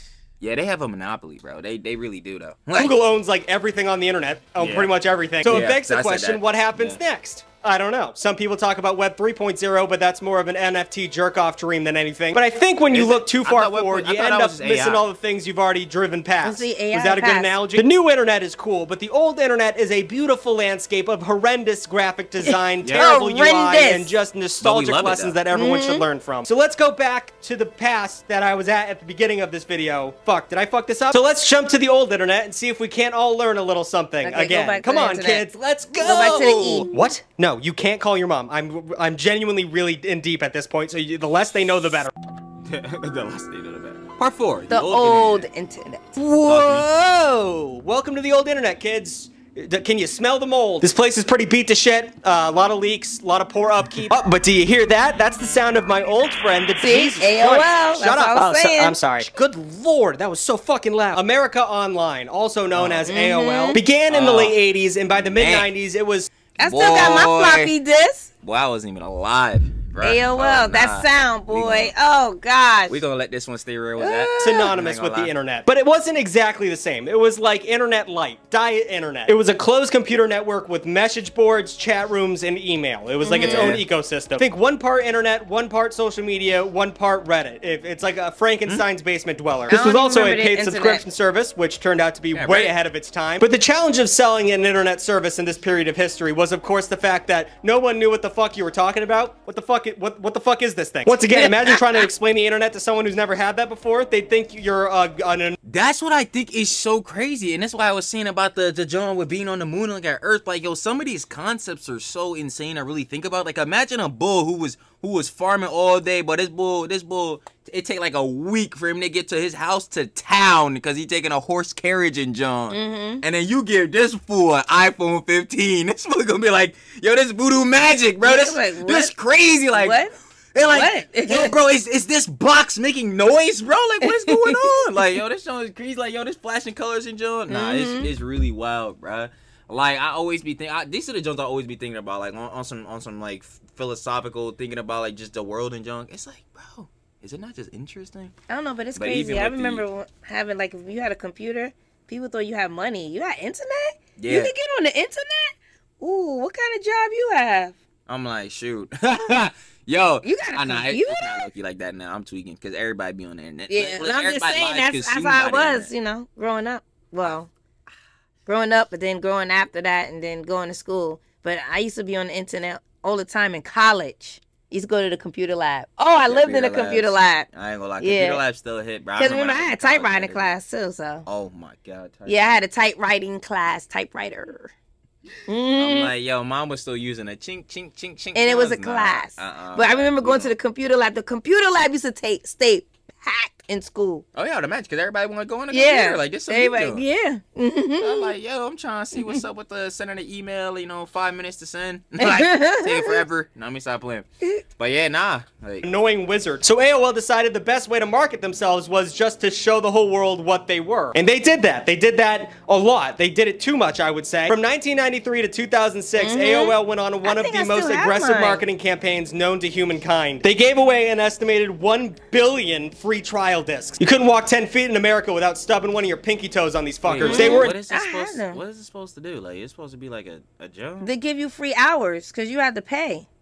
Yeah, they have a monopoly, bro. They they really do though. Like, Google owns like everything on the internet, own Yeah. pretty much everything. So it begs the question, what happens Yeah. next? I don't know. Some people talk about Web 3.0, but that's more of an NFT jerk off dream than anything. But I think when you Is look too far forward, you end up missing AI. all the things you've already driven past. the Was that a good analogy? The new internet is cool, but the old internet is a beautiful landscape of horrendous graphic design, Yeah. terrible UI, and just nostalgic love it, lessons that everyone Mm-hmm. should learn from. So let's go back to the past that I was at at the beginning of this video. Fuck, did I fuck this up? So let's jump to the old internet and see if we can't all learn a little something Okay, again. Come on, internet. kids, let's go. Go back to the E. What? No, you can't call your mom. I'm I'm genuinely really in deep at this point. So you, the less they know, the better. the last thing of the better. Part four. The old internet. internet. Whoa! Welcome to the old internet, kids. Can you smell the mold? This place is pretty beat to shit. Uh, a lot of leaks, a lot of poor upkeep. Oh, but do you hear that? That's the sound of my old friend. The See? Jesus AOL, Christ. that's Shut up. what I was oh, so I'm sorry. Good lord, that was so fucking loud. America Online, also known as AOL, began in the Oh. late 80s, and by the mid Man. 90s, it was I still got my floppy disk. Boy, I wasn't even alive. Bruh. AOL, Oh, that nah. sound, boy. gonna- oh gosh. We're gonna let this one stay real with that. Ah. synonymous with gonna the internet. But it wasn't exactly the same. It was like internet light, diet internet. It was a closed computer network with message boards, chat rooms, and email. It was like its own Yeah. ecosystem. Think one part internet, one part social media, one part Reddit. It- it's like a Frankenstein's mm-hmm. basement dweller. This was also a remember the paid internet. subscription service, which turned out to be Yeah, way Reddit. ahead of its time. But the challenge of selling an internet service in this period of history was, of course, the fact that no one knew what the fuck you were talking about. What the fuck? I- What what the fuck is this thing? Once again, imagine trying to explain the internet to someone who's never had that before. They'd think you're uh, an That's what I think is so crazy, and that's why I was saying about the the John with being on the moon and like at Earth. Like, yo, some of these concepts are so insane. I really think about. Like, imagine a bull who was who was farming all day, but this bull, this bull, it take like a week for him to get to his house to town because he taking a horse carriage in John. Mm-hmm. And then you give this fool an iPhone 15. This fool gonna be like, yo, this voodoo magic, bro. This Like, this crazy. Like, What? and like, What? yo, bro, is, is this box making noise, bro? Like, what's going on? Like, yo, this show is crazy. Like, yo, this flashing colors in John. Nah, Mm-hmm. it's, it's really wild, bro. Like, I always be thinking, these are the Jones I always be thinking about, like, on, on some, on some, like, philosophical, thinking about, like, just the world and junk. It's like, bro, is it not just interesting? I don't know, but it's But crazy. I with the- remember having like if you had a computer, people thought you had money. You had internet. Yeah. You Yeah. could get on the internet. Ooh, what kind of job you have? I'm like, shoot. Yo, You got a I know, I- computer? It's not lucky like that now. I'm tweaking because everybody be on the internet. Yeah, Like, I'm just saying that's that's how by it was, you know, growing up. Well, growing up, but then growing after that, and then going to school. But I used to be on the internet all the time in college. Used to go to the computer lab. Oh, I lived in a Computer computer labs. lab. I ain't gonna lie, Yeah. computer lab still hit, bro. Because remember remember, I had was typewriting that class too. So Oh my god. type- yeah, I had a typewriting class, typewriter. I'm Mm. like, yo, mom was still using a chink, chink, chink, chink. and it was a Nah, class. uh-uh, but I remember we going to the computer lab. The computer lab used to take stay packed in school. Oh yeah, the match because everybody want to go on the Yeah, computer. Like this, some new Everybody- joint. yeah. Mhm. I'm like, yo, I'm trying to see what's up with the sending an email. You know, five minutes to send. like, take forever. No, let me stop playing. But yeah, nah. Like, annoying wizard. So AOL decided the best way to market themselves was just to show the whole world what they were. And they did that. They did that a lot. They did it too much, I would say. From 1993 to 2006, AOL went on one Mm-hmm. I of the I most aggressive marketing campaigns known to humankind. They gave away an estimated 1 billion free trial discs. You couldn't walk 10 feet in America without stubbing one of your pinky toes on these fuckers. wait, they were What is this supposed? them. what is it supposed to do? Like, it's supposed to be like a a joke. They give you free hours because you had to pay.